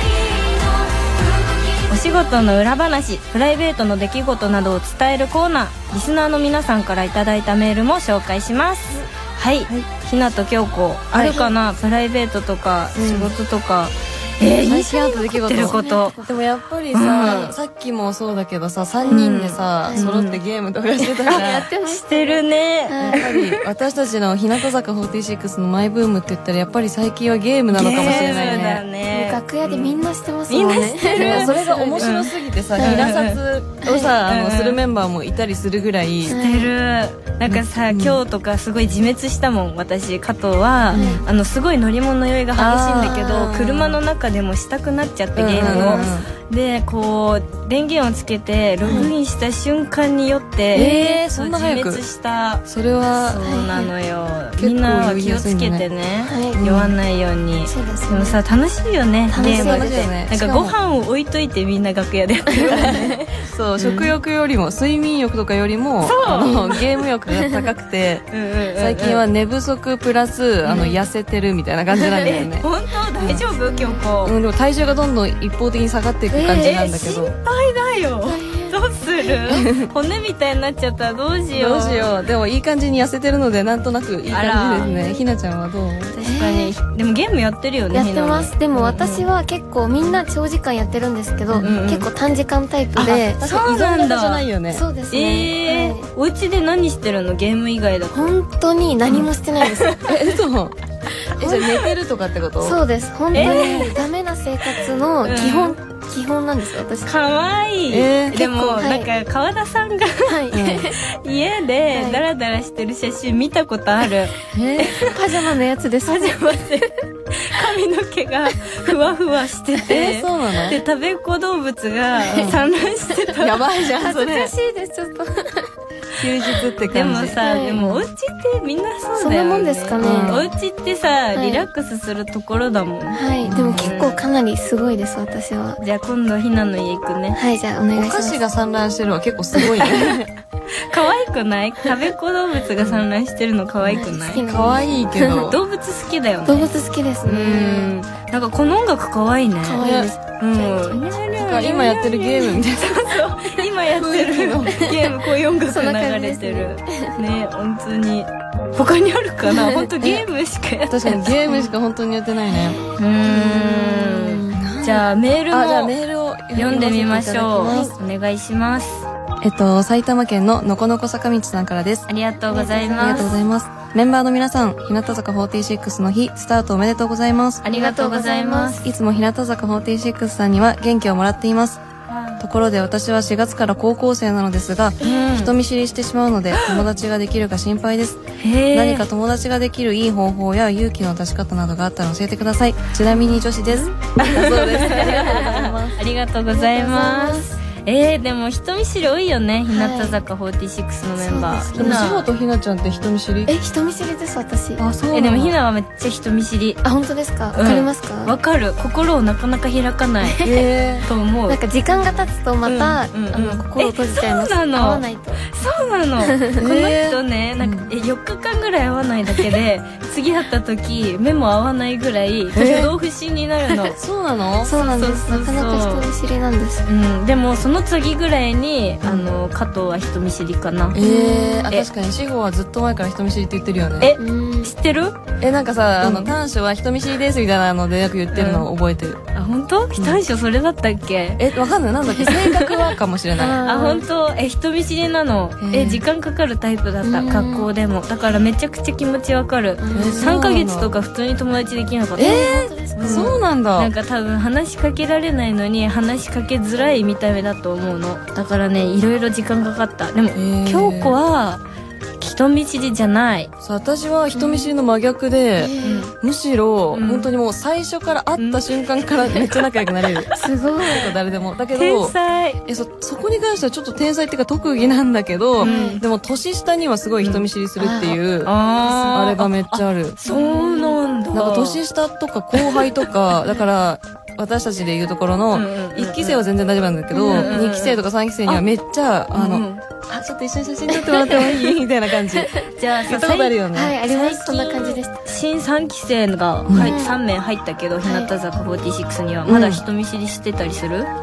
動お仕事の裏話プライベートの出来事などを伝えるコーナーリスナーの皆さんからいただいたメールも紹介しますはい、ひなと京子あるかな、プライベートとかうん仕事とか、えー、最近あった出来言ってることでもやっぱりさ、うんさっきもそうだけどさ3人でさ、うん揃ってゲームとかしてたから、やっでもしてるねはぱり私たちの日向坂46のマイブームって言ったらやっぱり最近はゲームなのかもしれないゲームだねね楽屋でみんなしてますみんもんなね知ってるそれが面白すぎてさ、ひらさつをさ、あうんの、するメンバーもいたりするぐらい、うんてるなんかさ、今日とかすごい自滅したもん私加藤は、あのすごい乗り物酔いが激しいんだけあどー車の中でもしたくなっちゃってうんゲームを、うんでこう電源をつけてログインした瞬間に酔って、えーそうそんな早く自滅したそれそは、うなのよ、いみんなは気をつけてねはい酔わないように、そうですでもさ楽しいよね楽しいゲームっ楽しいてよねなんかご飯を置いといてみんな楽屋でやってるそう、食欲よりも、睡眠欲とかよりも、あのゲーム欲が高くて、最近は寝不足プラス、あの、痩せてるみたいな感じなんだよね。本当大丈夫今日こうん、でも体重がどんどん一方的に下がっていく感じなんだけど。だよどうする骨みたいになっちゃったらどうしようどうしよう。でもいい感じに痩せてるので、なんとなくいい感じですあらね。ひなちゃんはどう確かに、でもゲームやってるよねやってまひすでも私は結構みんな長時間やってるんですけど、んうん結構短時間タイプであそうなんだ依存型じゃないよね。そうですなえね、ーはいお家で何してるのゲーム以外だと本当に何もしてないです、え、嘘え、じゃあ寝てるとかってことそうです本当にダメな生活の基本、基本なんです私かわいい、えーでも、結構はいなんか川田さんが はい、家ではいダラダラしてる写真見たことあ るえパジャマのやつですパジャマで髪の毛がふわふわしてえてそうなでの食べっ子動物が産卵してたやばいじゃん、恥そずかれ。しいですちょっと休日ってで感もじ。さ、はいでもお家ってみんなそうだよねそんなもんですかねうんお家ってさいリラックスするところだもん、はいでも結構かなりすごいです私はじゃあ今度ひなの家行くねはいじゃあお願いおしま菓す子が散乱してるのは結構すごいね。可愛くない食べっ子動物が産卵してるの可愛くな好きいな可愛い けど。動物好きだよ動ね物好きですうねんなんかこの音楽可愛いね可愛いですうんなんか今やってるゲームみたいな。今やってるゲームこういう音楽そんな流感じれですてねるね本当に他にあるか な本当ゲームしかや って確かにゲームしか本当にやってないね。うーんじゃあメールあ、じゃあもメールを読んでみましょう読ませていただきますお願いしますえっと、埼玉県ののこのこ坂道さんからです。ありがとうございありまがとうごすざいます。メンバーの皆さん、日向坂46の日、スタートおめでとうございます。ありがとうございますいつも日向坂46さんには元気をもらっています。ところで私は4月から高校生なのですが、人見知りしてしまう ので友達ができるか心配です。何何か友達ができるいい方法や勇気の出し方などがあったら教えてください。ちなみに女子です。そうです。ありがとうございます。ありがとうございますえー、でも人見知り多いよね日向坂46のメンバーひでも、志保なとひなちゃんって人見知りえ人見知りです私あ、そうえでもひななはめっちゃ人見知りあ本当ですかわうんかりますかわかる心をなかなか開かないえと思うなんか時間が経つとまたあうんうんうんの心を閉じちゃいまえすそう合なのわないとそうなのこの人ねなんかうえ4日間ぐらい会わないだけで次会った時目も合わないぐらい挙動不審になるの、そうなのそうなんですそうそうそなうかなか人見知りなんですうん、でもその次ぐらいにあの加藤は人見知りかなえー、あえ確かに志保はずっと前から人見知りって言ってるよねえうん知ってるえなんかさ、あうのん短所は人見知りですみたいなのでよく言ってるのを覚えてる、あ本当非対称それだったっけ、えわかんないなんだっ け性格はかもしれ ないあ本当え人見知りなのへーえ時間かかるタイプだったうん学校でもだからめちゃくちゃ気持ちわかるんえそう3なんヶだ月とか普通に友達できなかったえ本当ですかそうなんだなんか多分話しかけられないのに話しかけづらい見た目だと思うのだからねいろいろ時間かかったでもー京子は人見知りじゃないそう私は人見知りの真逆で、むしろ、うん本当にもう最初から会った瞬間からめっちゃ仲良くな れる、すごい誰でもだけ天ど才えそそこに関してはちょっと天才っていうか特技なんだけど、うんでも年下にはすごい人見知りするっていう、ああれがめめっちゃあるそうなんだなんか年下とか後輩とか、だから、私たちで言うところうのんうんうん、 1期生は全然大丈夫なんだけうど、んうんうん2期生とか3期生にはめっちゃ、あうの、んあ、ちょっと一緒に写真撮ってもらってもいいみたいな 感じ。じゃあ言さったことあるよはいね。ありますそんな感じでした新3期生がんはい3名入ったけど、日向坂46にはまだ人見知りしてたりする、